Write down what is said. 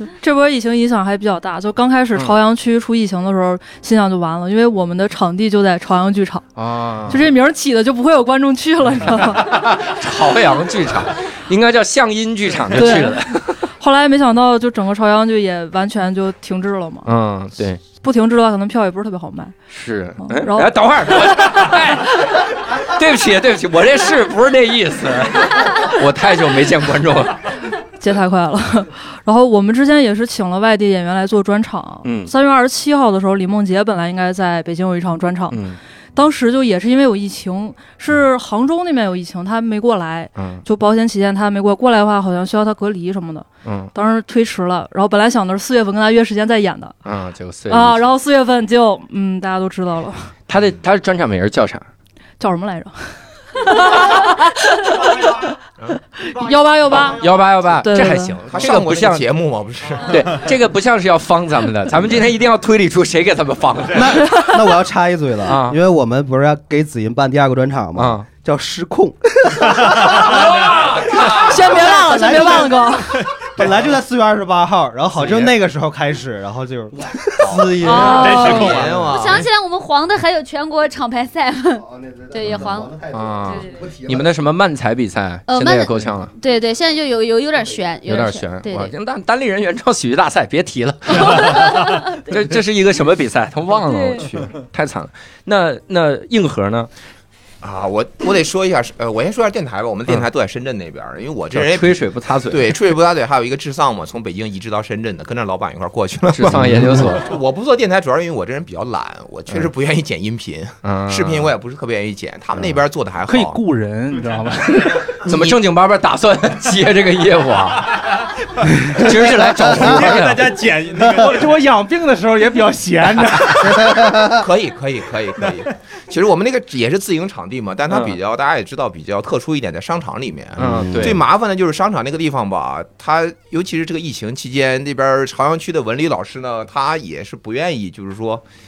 这波疫情影响还比较大，就刚开始嗯朝阳区出疫情的时候，心想就完了，因为我们的场地就在朝阳剧场， 啊就这名儿起的就不会有观众去了，你知道吗？ 朝阳剧场，应该叫象音剧场就去了。后来没想到，就整个朝阳就也完全就停滞了嘛。嗯，对。不停滞的话，可能票也不是特别好卖。是哦，哎然后哎，等会儿，我哎， 对不起，对不起，我这是不是那意思？我太久没见观众了。接太快了。 然后我们之前也是请了外地演员来做专场。嗯三月二十七号的时候，李梦洁本来应该在北京有一场专场，嗯当时就也是因为有疫情，是杭州那边有疫情，她没过来，嗯就保险起见她没过来。过来的话，好像需要她隔离什么的，嗯当时推迟了。然后本来想的是四月份跟她约时间再演的嗯，结果四月啊，然后四 月份就嗯，大家都知道了，他的他的专场名儿叫啥？叫什么来着？幺八幺 八，幺八幺八，对这还对行，他这个上不过这像个节目吗？不是， 对，这个不像是要方咱们的，咱们今天一定要推理出谁给他们方 的那 那我要插一嘴了，啊因为我们不是要给子银办第二个专场吗？啊！叫失控，先别忘了，先别忘了哥。本来就在四月二十八号，然后好像那个时候开 始，然后就滋音哦真失失控了。哎呀妈 想起来我们黄的还有全国厂牌 赛，哎对也黄啊对对对你们的什么漫才比赛，呃现在也够呛了，对对，现在就有有有点悬，有点点悬。对哇对，单单立人原创喜剧大赛，别提了，这这是一个什么比赛？他忘了，我去，太惨了。那那硬核呢？啊！我我得说一下，呃，我先说一下电台吧。我们电台都在深圳那边儿，因为我这人叫也嗯吹水不擦嘴，对吹水不打嘴，还有一个智丧嘛，从北京移植到深圳的，跟着老板一块儿过去了。智丧研究所， 我不做电台，主要是因为我这人比较懒，我确实不愿意剪音频， 嗯，视频我也不是特别愿意剪。他们那边做的还好，可以雇人，你知道吗？怎么正经八百打算 接这个业务啊？ 其实是来找活这个的 大。家剪那个， 我这我养病的时候也比较闲 着，啊可以，可以，可以，可以。其实我们那个也是自营场地嘛，但它比较大家也知道比较特殊一点，在商场里面。嗯，最对，麻烦的就是商场那个地方吧，它尤其是这个疫情期间，那边朝阳区的文理老师呢，他也是不愿意，就是说，